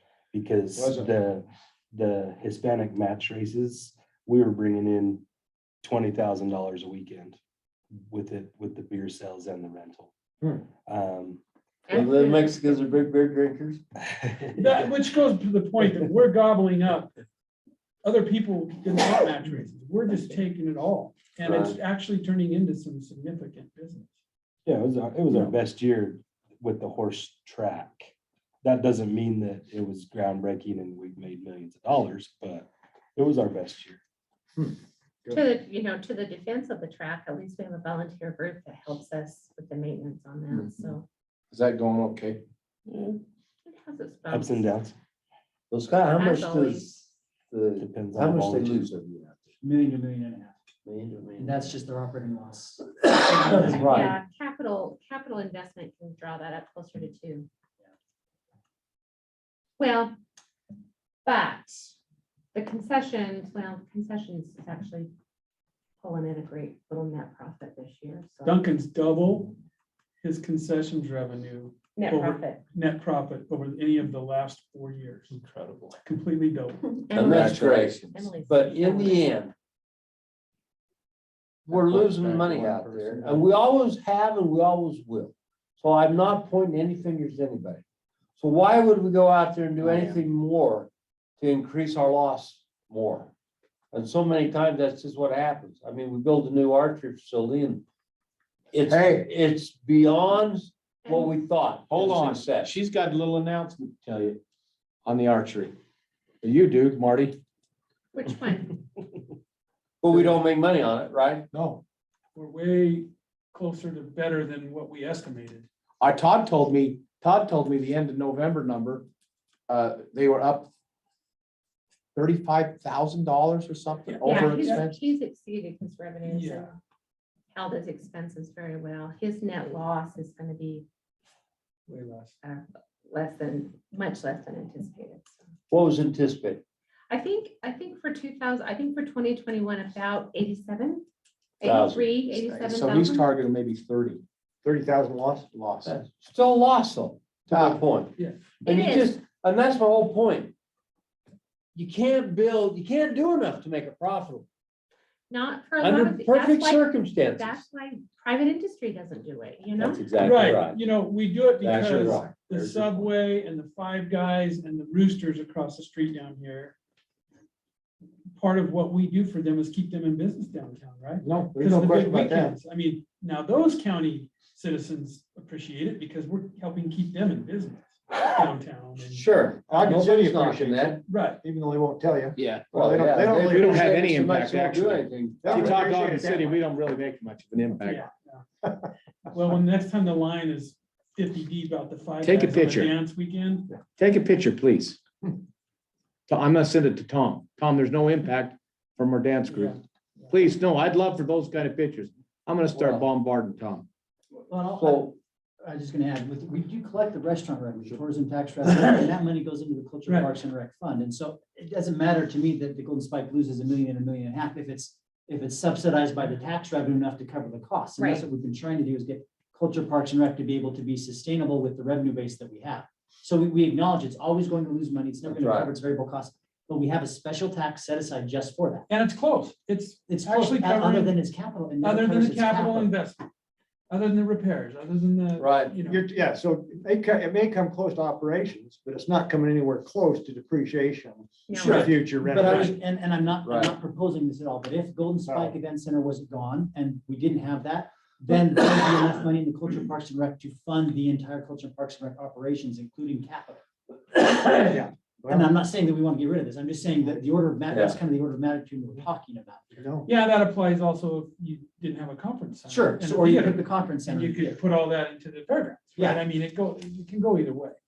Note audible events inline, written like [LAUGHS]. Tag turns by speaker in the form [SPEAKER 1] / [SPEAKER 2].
[SPEAKER 1] Because
[SPEAKER 2] Was it?
[SPEAKER 1] the, the Hispanic match races, we were bringing in twenty thousand dollars a weekend with it, with the beer sales and the rental.
[SPEAKER 2] Hmm. [LAUGHS]
[SPEAKER 1] Um,
[SPEAKER 2] Well, The Mexicans are big beer drinkers.
[SPEAKER 3] That, which goes to the point that we're gobbling up. Other people didn't want match races. We're just taking it all. And it's actually turning into some significant business.
[SPEAKER 1] Yeah, it was our, it was our best year with the horse track. That doesn't mean that it was groundbreaking and we've made millions of dollars, but it was our best year.
[SPEAKER 4] To the, you know, to the defense of the track, at least we have a volunteer group that helps us with the maintenance on that,
[SPEAKER 2] Mm-hmm.
[SPEAKER 4] so.
[SPEAKER 2] Is that going okay?
[SPEAKER 4] it has its
[SPEAKER 1] Ups and
[SPEAKER 2] Um,
[SPEAKER 4] bumps.
[SPEAKER 1] downs,
[SPEAKER 2] Well, Scott, how much
[SPEAKER 4] As
[SPEAKER 2] does
[SPEAKER 4] always.
[SPEAKER 2] the,
[SPEAKER 1] depends
[SPEAKER 2] how
[SPEAKER 1] on
[SPEAKER 2] much they
[SPEAKER 1] volunteers.
[SPEAKER 2] lose every year?
[SPEAKER 3] Million, a million and a half.
[SPEAKER 2] Million, a
[SPEAKER 5] And
[SPEAKER 2] million?
[SPEAKER 5] that's just their operating loss.
[SPEAKER 2] That's [COUGHS] right.
[SPEAKER 4] Yeah, capital, capital investment can draw that up closer to two. Well, but the concessions, well, concessions is actually pulling in a great little net profit this year, so.
[SPEAKER 3] Duncan's double his concessions revenue,
[SPEAKER 4] Net
[SPEAKER 3] over-
[SPEAKER 4] profit.
[SPEAKER 3] net profit over any of the last four years. Incredible. Completely double.
[SPEAKER 2] And that's great.
[SPEAKER 4] Emily's-
[SPEAKER 2] But in the end, we're losing money out there and we always have and we always will. So I'm not pointing any fingers at anybody. So why would we go out there and do anything more to increase our loss more? And so many times that's just what happens. I mean, we build a new archery facility and it's, it's beyond what we thought.
[SPEAKER 6] Hold on,
[SPEAKER 2] Success.
[SPEAKER 6] she's got a little announcement to tell you on the archery. You do, Marty?
[SPEAKER 4] Which one?
[SPEAKER 2] But we don't make money on it, right?
[SPEAKER 6] No.
[SPEAKER 3] We're way closer to better than what we estimated.
[SPEAKER 6] I, Todd told me, Todd told me the end of November number, uh, they were up thirty-five thousand dollars or something over
[SPEAKER 4] Yeah,
[SPEAKER 6] expense.
[SPEAKER 4] he's- he's exceeded his revenues and
[SPEAKER 3] Yeah.
[SPEAKER 4] held his expenses very well. His net loss is gonna be
[SPEAKER 3] Way less.
[SPEAKER 4] less than, much less than anticipated. so.
[SPEAKER 2] What was anticipated?
[SPEAKER 4] I think, I think for two thousand, I think for twenty twenty-one, about eighty-seven,
[SPEAKER 2] Thousand.
[SPEAKER 4] eighty-three, eighty-seven
[SPEAKER 6] So he's
[SPEAKER 4] thousand.
[SPEAKER 6] targeting maybe thirty. Thirty thousand loss? Loss.
[SPEAKER 2] That's Still a loss though, to my point.
[SPEAKER 3] Yeah.
[SPEAKER 2] And
[SPEAKER 4] It
[SPEAKER 2] you
[SPEAKER 4] is.
[SPEAKER 2] just, and that's my whole point. You can't build, you can't do enough to make it profitable
[SPEAKER 4] Not for a lot of,
[SPEAKER 2] under
[SPEAKER 4] the-
[SPEAKER 2] perfect
[SPEAKER 4] that's why,
[SPEAKER 2] circumstances.
[SPEAKER 4] that's why private industry doesn't do it, you know?
[SPEAKER 2] That's exactly
[SPEAKER 3] Right,
[SPEAKER 2] right.
[SPEAKER 3] you know, we do it
[SPEAKER 2] That's your
[SPEAKER 3] because
[SPEAKER 2] right.
[SPEAKER 3] the
[SPEAKER 2] There's your point.
[SPEAKER 3] Subway and the Five Guys and the Roosters across the street down here. Part of what we do for them is keep them in business downtown, right?
[SPEAKER 6] No,
[SPEAKER 3] Because of the big weekends. I mean, now those county citizens appreciate it because we're helping keep them in business downtown. and-
[SPEAKER 2] Sure.
[SPEAKER 7] I can see
[SPEAKER 2] Nobody's
[SPEAKER 7] you
[SPEAKER 2] knocking
[SPEAKER 7] appreciate
[SPEAKER 2] that.
[SPEAKER 7] that,
[SPEAKER 3] Right,
[SPEAKER 7] even though they won't tell you.
[SPEAKER 6] Yeah.
[SPEAKER 7] Well, they don't-
[SPEAKER 2] yeah,
[SPEAKER 7] they don't really
[SPEAKER 6] We don't have
[SPEAKER 2] appreciate
[SPEAKER 6] any
[SPEAKER 2] it so much,
[SPEAKER 6] impact
[SPEAKER 2] they won't do
[SPEAKER 6] actually.
[SPEAKER 2] anything.
[SPEAKER 7] Yeah.
[SPEAKER 6] See, Todd
[SPEAKER 7] Appreciate
[SPEAKER 6] Dog
[SPEAKER 7] it that
[SPEAKER 6] City,
[SPEAKER 7] way.
[SPEAKER 6] we don't really make much of an impact.
[SPEAKER 3] yeah. yeah. Well, when next time the line is fifty deep out the Five
[SPEAKER 6] Take a
[SPEAKER 3] Guys on the
[SPEAKER 6] picture.
[SPEAKER 3] Dance weekend,
[SPEAKER 6] Take a picture, please.
[SPEAKER 7] Hmm.
[SPEAKER 6] So I'm gonna send it to Tom. Tom, there's no impact from our dance group. Please, no, I'd love for those kind of pictures. I'm gonna start
[SPEAKER 2] Wow.
[SPEAKER 6] bombarding Tom.
[SPEAKER 5] Well,
[SPEAKER 2] So,
[SPEAKER 5] I- I was just gonna add, with, we do collect the restaurant revenue, tourism tax revenue,
[SPEAKER 3] [COUGHS]
[SPEAKER 5] and that money goes into the culture
[SPEAKER 3] Right.
[SPEAKER 5] parks and rec fund. And so it doesn't matter to me that the Golden Spike loses a million and a million and a half if it's, if it's subsidized by the tax revenue enough to cover the costs. And that's
[SPEAKER 4] Right.
[SPEAKER 5] what we've been trying to do is get culture parks and rec to be able to be sustainable with the revenue base that we have. So we, we acknowledge it's always going to lose money. It's never
[SPEAKER 2] That's
[SPEAKER 5] gonna
[SPEAKER 2] right.
[SPEAKER 5] cover its variable costs, but we have a special tax set aside just for that.
[SPEAKER 3] and it's close, it's
[SPEAKER 5] It's
[SPEAKER 3] Actually
[SPEAKER 5] actually other
[SPEAKER 3] covering-
[SPEAKER 5] than its capital. it never
[SPEAKER 3] other than
[SPEAKER 5] covers
[SPEAKER 3] the
[SPEAKER 5] its
[SPEAKER 3] capital investment, other than the repairs, other than the,
[SPEAKER 2] right,
[SPEAKER 3] you know,
[SPEAKER 7] You're, yeah, so it may, co- it may come close to operations, but it's not coming anywhere close to depreciation
[SPEAKER 4] No,
[SPEAKER 7] for future
[SPEAKER 5] But I was,
[SPEAKER 7] renovations.
[SPEAKER 5] and, and I'm not, I'm
[SPEAKER 2] Right.
[SPEAKER 5] not proposing this at all, but if Golden Spike Event Center wasn't gone and we didn't have that, then there would be enough money in the Culture Parks and Rec to fund the entire Culture Parks and Rec operations, including capital.
[SPEAKER 7] Yeah.
[SPEAKER 5] And I'm not saying that we want to get rid of this. I'm just saying that the order of ma, that's kind of the order of magnitude we're talking about.
[SPEAKER 7] No,
[SPEAKER 3] yeah, that applies also if you didn't have a conference. center
[SPEAKER 5] Sure,
[SPEAKER 3] and
[SPEAKER 5] so
[SPEAKER 3] a
[SPEAKER 5] or you
[SPEAKER 3] theater,
[SPEAKER 5] put the conference
[SPEAKER 3] And
[SPEAKER 5] center.
[SPEAKER 3] you could put all that into the fairgrounds, right?
[SPEAKER 5] Yeah.
[SPEAKER 3] I mean, it go, it can go either way.